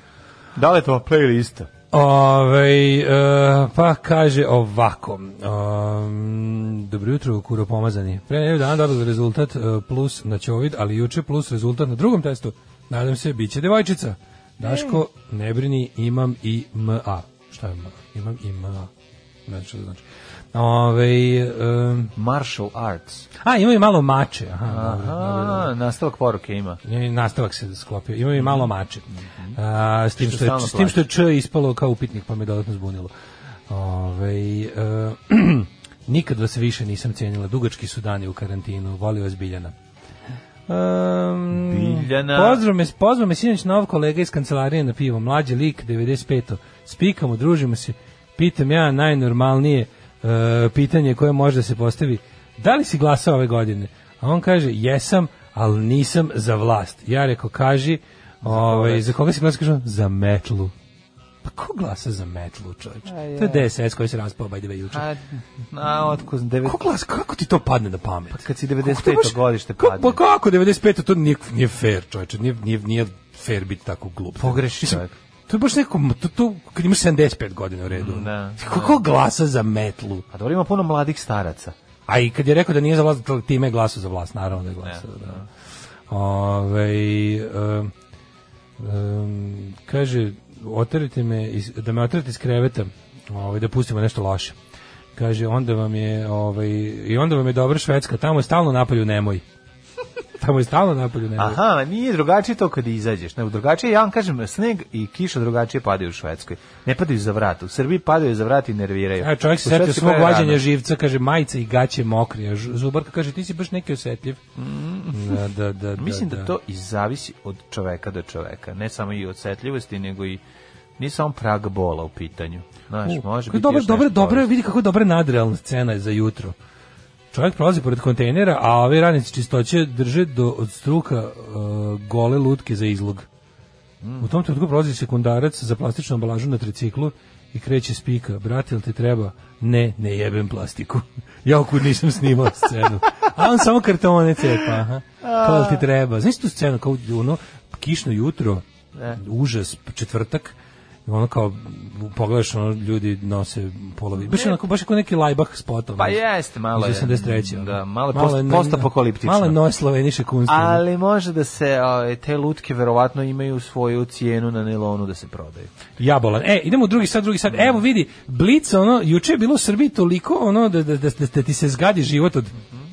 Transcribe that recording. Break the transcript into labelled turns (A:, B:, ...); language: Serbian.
A: Dale to playlista.
B: Ove, pa kaže ovako. Um, dobro jutro, kuro pomazani. Pre nevi dana dobili rezultat e, plus na ćovid, ali juče plus rezultat na drugom testu. Nadam se, bit će devojčica. Daško, ne brini, imam i MA. Šta je MA? Imam i MA. Ne znam što to znači. Ove,
A: Martial Arts.
B: a, ima i malo mače. Aha, dobro, dobro, dobro.
A: A, nastavak poruke ima.
B: I nastavak se sklopio. Imam i malo mače. A, s, tim
A: Mhm. Što
B: što je,
A: stalno
B: s tim što je Č ispalo kao upitnik, pa me dodatno zbunilo. Ove, e, Nikad vas više nisam cijenila. Dugački su dani u karantinu. Volio vas Biljana. Um,
A: Biljana.
B: Pozdrav me, pozvao me sinoć nov kolega iz kancelarije na pivo. Mlađi lik, 95. Spikamo, družimo se. Pitam ja najnormalnije uh, pitanje koje može da se postavi. Da li si glasao ove godine? A on kaže, jesam, ali nisam za vlast. Ja reko, kaži, ovaj, za koga si glasao? Kaže on, za metlu. Pa ko glasa za metlu, čovječ? To je DSS koji se raspao, by the way, juče.
A: A, na, otko, devet...
B: Ko glas, kako ti to padne na pamet? Pa
A: kad si 95. godište padne.
B: Pa kako 95. to nije, nije fair, čovječe, nije, nije, nije fair biti tako glup.
A: Pogreši
B: Mislim,
A: čovjek.
B: To je baš neko, to, to, kad imaš 75 godina u redu.
A: da,
B: Kako glasa za metlu?
A: A Pa dobro ima puno mladih staraca.
B: A i kad je rekao da nije za vlast, to- time je glasao za vlast, naravno da je glasao. Da. Ovaj, um, um, kaže, oterite me iz, da me oterate iz kreveta, ovaj, da pustimo nešto loše. Kaže, onda vam je, ovaj, i onda vam je dobra Švedska, tamo je stalno napolju nemoj. Tamo je stalno napolju nemoj.
A: Aha, nije drugačije to kad izađeš. Ne, drugačije, ja vam kažem, sneg i kiša drugačije padaju u Švedskoj. Ne padaju za vrat. U Srbiji padaju za vrat i nerviraju.
B: Evo, E, čovjek
A: U
B: se setio
A: Švedskoj
B: svog
A: padaju
B: vađenja
A: rano.
B: živca, kaže, majica i gaće mokrije. Ž- Zubarka kaže, ti si baš neki osjetljiv. Da, da, da, da,
A: Mm. Mislim da to i zavisi od čoveka do čoveka. Ne samo i od setljivosti, nego i nije samo prag bola u pitanju. Znaš,
B: U,
A: može
B: kako
A: biti
B: dobro,
A: još
B: dobro,
A: nešto
B: dobro,
A: korisno.
B: vidi kako dobra nadrealna scena je za jutro. Čovjek prolazi pored kontejnera, a ovi radnici čistoće drže do, od struka uh, gole lutke za izlog. U tom trenutku prolazi sekundarac za plastičnu ambalažu na triciklu i kreće spika. Brate, jel ti treba? Ne, ne jebem plastiku. ja okud nisam snimao scenu. A on samo kartone cepa. Aha. Kao jel ti treba? Znaš tu scenu kao ono kišno jutro,
A: E.
B: užas, četvrtak, ono kao pogledaš ono ljudi nose polovi baš onako baš kao neki lajbah spotom
A: Pa jeste, malo je.
B: iz ono. 83
A: Da, malo je post- postapokaliptično.
B: malo je noje sloveniše kunstvo
A: Ali može da se ovaj, te lutke verovatno imaju svoju cijenu na nilonu da se prodaju.
B: Jabolan. E, idemo u drugi sad, drugi sad. Evo vidi, Blic, ono, juče je bilo u Srbiji toliko, ono, da, da, da, da ti se zgadi život od